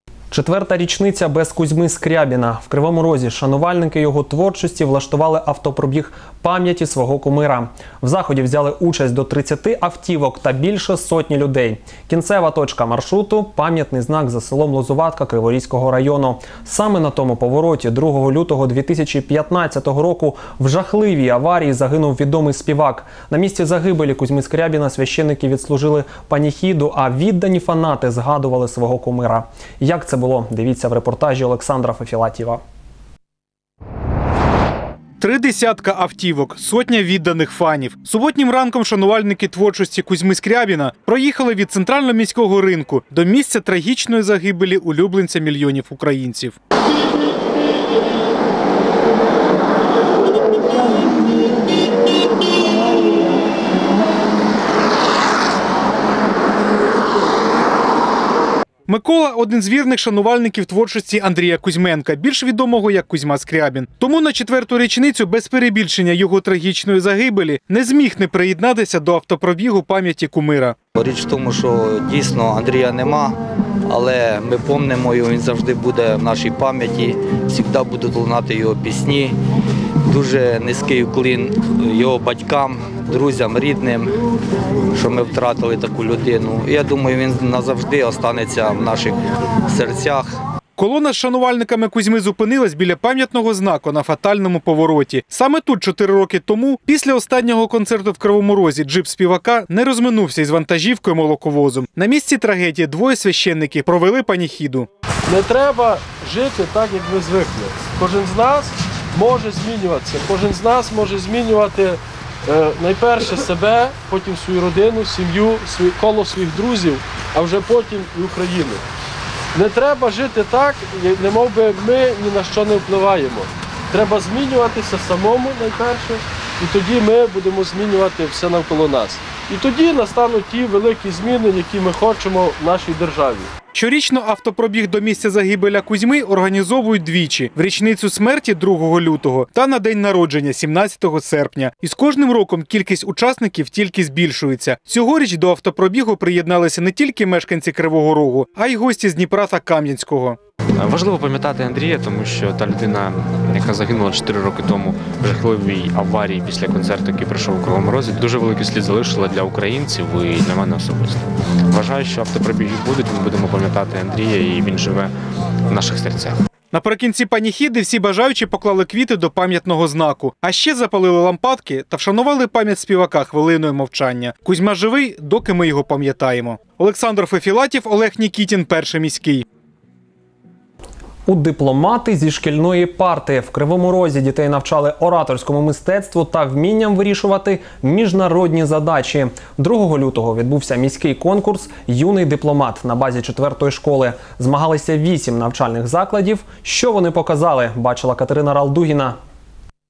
Четверта річниця без Кузьми Скрябіна. В Кривому Розі шанувальники його творчості влаштували автопробіг пам'яті свого кумира. В заході взяли участь до 30 автівок та більше сотні людей. Кінцева точка маршруту пам'ятний знак за селом Лозуватка Криворізького району. Саме на тому повороті 2 лютого 2015 року в жахливій аварії загинув відомий співак. На місці загибелі Кузьми Скрябіна священники відслужили паніхіду, а віддані фанати згадували свого кумира. Як це було? Дивіться в репортажі Олександра Фефілатіва. Три десятка автівок, сотня відданих фанів. Суботнім ранком шанувальники творчості Кузьми Скрябіна проїхали від центрального міського ринку до місця трагічної загибелі улюбленця мільйонів українців. Микола один з вірних шанувальників творчості Андрія Кузьменка, більш відомого як Кузьма Скрябін. Тому на четверту річницю без перебільшення його трагічної загибелі не зміг не приєднатися до автопробігу пам'яті кумира. Річ в тому, що дійсно Андрія нема, але ми помнимо його, він завжди буде в нашій пам'яті, завжди будуть лунати його пісні. Дуже низький уклін його батькам, друзям, рідним, що ми втратили таку людину. Я думаю, він назавжди останеться в наших серцях. Колона з шанувальниками Кузьми зупинилась біля пам'ятного знаку на фатальному повороті. Саме тут, чотири роки тому, після останнього концерту в Кривому Розі, джип співака не розминувся із вантажівкою молоковозом. На місці трагедії двоє священників провели паніхіду. Не треба жити так, як ми звикли. Кожен з нас може змінюватися, кожен з нас може змінювати е, найперше себе, потім свою родину, сім'ю, коло своїх друзів, а вже потім і Україну. Не треба жити так, не мов би ми ні на що не впливаємо. Треба змінюватися самому найперше, і тоді ми будемо змінювати все навколо нас. І тоді настануть ті великі зміни, які ми хочемо в нашій державі. Щорічно автопробіг до місця загибеля Кузьми організовують двічі в річницю смерті 2 лютого та на день народження 17 серпня. І з кожним роком кількість учасників тільки збільшується. Цьогоріч до автопробігу приєдналися не тільки мешканці Кривого Рогу, а й гості з Дніпра та Кам'янського. Важливо пам'ятати Андрія, тому що та людина, яка загинула 4 роки тому в жахливій аварії після концерту, який пройшов у Кривому Розі, дуже великий слід залишила для українців і для мене особисто. Вважаю, що автопробіги будуть. Ми будемо пам'ятати Андрія, і він живе в наших серцях. Наприкінці паніхіди всі бажаючі поклали квіти до пам'ятного знаку, а ще запалили лампадки та вшанували пам'ять співака хвилиною мовчання. Кузьма живий, доки ми його пам'ятаємо. Олександр Фефілатів, Олег Нікітін, перший міський. У дипломати зі шкільної парти в Кривому Розі дітей навчали ораторському мистецтву та вмінням вирішувати міжнародні задачі. 2 лютого відбувся міський конкурс Юний дипломат на базі четвертої школи. Змагалися вісім навчальних закладів. Що вони показали? Бачила Катерина Ралдугіна.